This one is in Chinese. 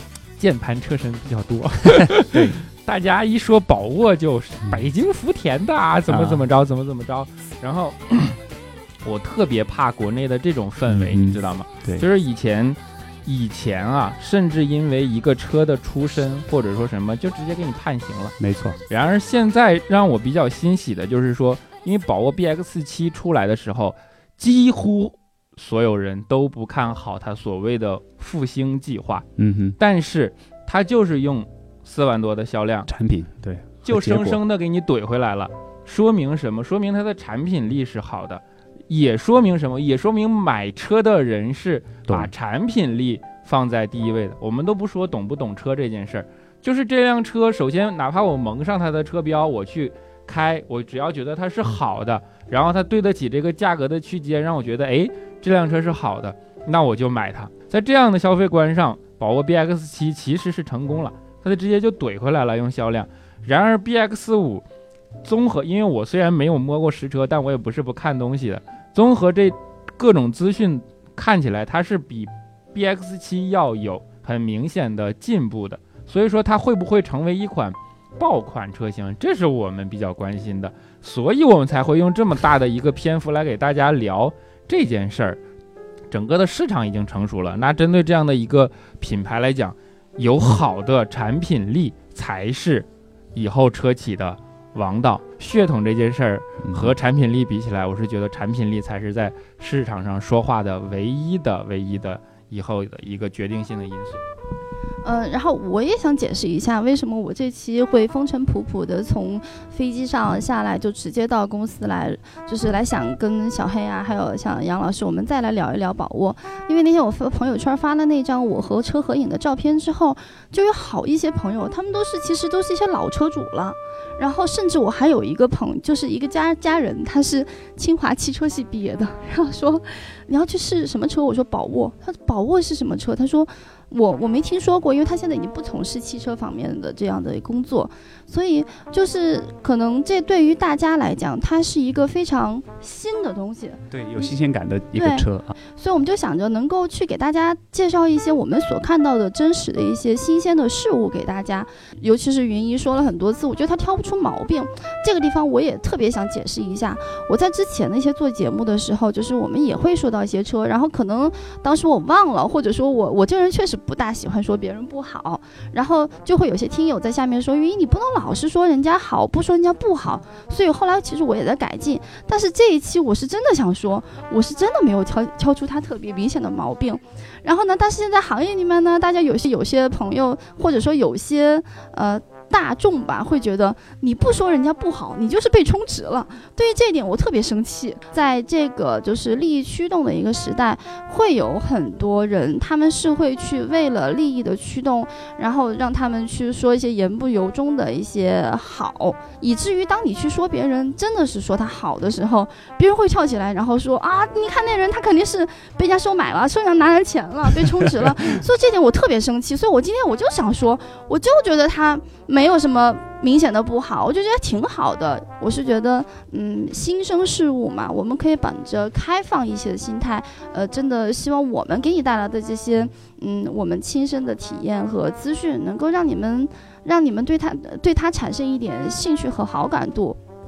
键盘车神比较多。对，大家一说宝沃就是北京福田的啊，怎么怎么着，怎么怎么着，然后我特别怕国内的这种氛围，嗯你知道吗？对，就是以前，以前啊，甚至因为一个车的出身或者说什么，就直接给你判刑了。没错，然而现在让我比较欣喜的就是说，因为宝沃 BX 七出来的时候，几乎所有人都不看好它所谓的复兴计划，嗯哼，但是它就是用四万多的销量，产品对，就生生的给你怼回来了。说明什么？说明它的产品力是好的，也说明什么？也说明买车的人是把产品力放在第一位的。我们都不说懂不懂车这件事儿，就是这辆车，首先哪怕我蒙上它的车标，我去开，我只要觉得它是好的，然后它对得起这个价格的区间，让我觉得哎这辆车是好的，那我就买它。在这样的消费观上，宝沃 BX 七其实是成功了，它就直接就怼回来了，用销量。然而 BX 五综合，因为我虽然没有摸过实车，但我也不是不看东西的。综合这各种资讯看起来，它是比 BX 七要有很明显的进步的。所以说，它会不会成为一款爆款车型，这是我们比较关心的。所以我们才会用这么大的一个篇幅来给大家聊这件事儿。整个的市场已经成熟了，那针对这样的一个品牌来讲，有好的产品力才是以后车企的王道。血统这件事儿嗯和产品力比起来，我是觉得产品力才是在市场上说话的唯一的、唯一的以后的一个决定性的因素。嗯，然后我也想解释一下，为什么我这期会风尘仆仆的从飞机上下来，就直接到公司来，就是来想跟小黑啊，还有像杨老师，我们再来聊一聊宝沃。因为那天我发朋友圈发了那张我和车合影的照片之后，就有好一些朋友，他们都是其实都是一些老车主了。然后甚至我还有一个朋，就是一个家家人，他是清华汽车系毕业的，然后说你要去试什么车？我说宝沃，他说宝沃是什么车？他说。我我没听说过，因为他现在已经不从事汽车方面的这样的工作，所以就是可能这对于大家来讲，它是一个非常新的东西，对，有新鲜感的一个车啊。所以我们就想着能够去给大家介绍一些我们所看到的真实的一些新鲜的事物给大家，尤其是云姨说了很多次，我觉得她挑不出毛病，这个地方我也特别想解释一下。我在之前那些做节目的时候，就是我们也会说到一些车，然后可能当时我忘了，或者说我我这人确实。不大喜欢说别人不好，然后就会有些听友在下面说：“云姨，你不能老是说人家好，不说人家不好。”所以后来其实我也在改进，但是这一期我是真的想说，我是真的没有挑挑出他特别明显的毛病。然后呢，但是现在行业里面呢，大家有些有些朋友或者说有些呃。大众吧会觉得你不说人家不好，你就是被充值了。对于这一点，我特别生气。在这个就是利益驱动的一个时代，会有很多人，他们是会去为了利益的驱动，然后让他们去说一些言不由衷的一些好，以至于当你去说别人真的是说他好的时候，别人会跳起来，然后说啊，你看那人他肯定是被人家收买了，收人拿人钱了，被充值了。所以这点我特别生气。所以我今天我就想说，我就觉得他。没有什么明显的不好，我就觉得挺好的。我是觉得，嗯，新生事物嘛，我们可以本着开放一些的心态，呃，真的希望我们给你带来的这些，嗯，我们亲身的体验和资讯，能够让你们，让你们对他，对他产生一点兴趣和好感度。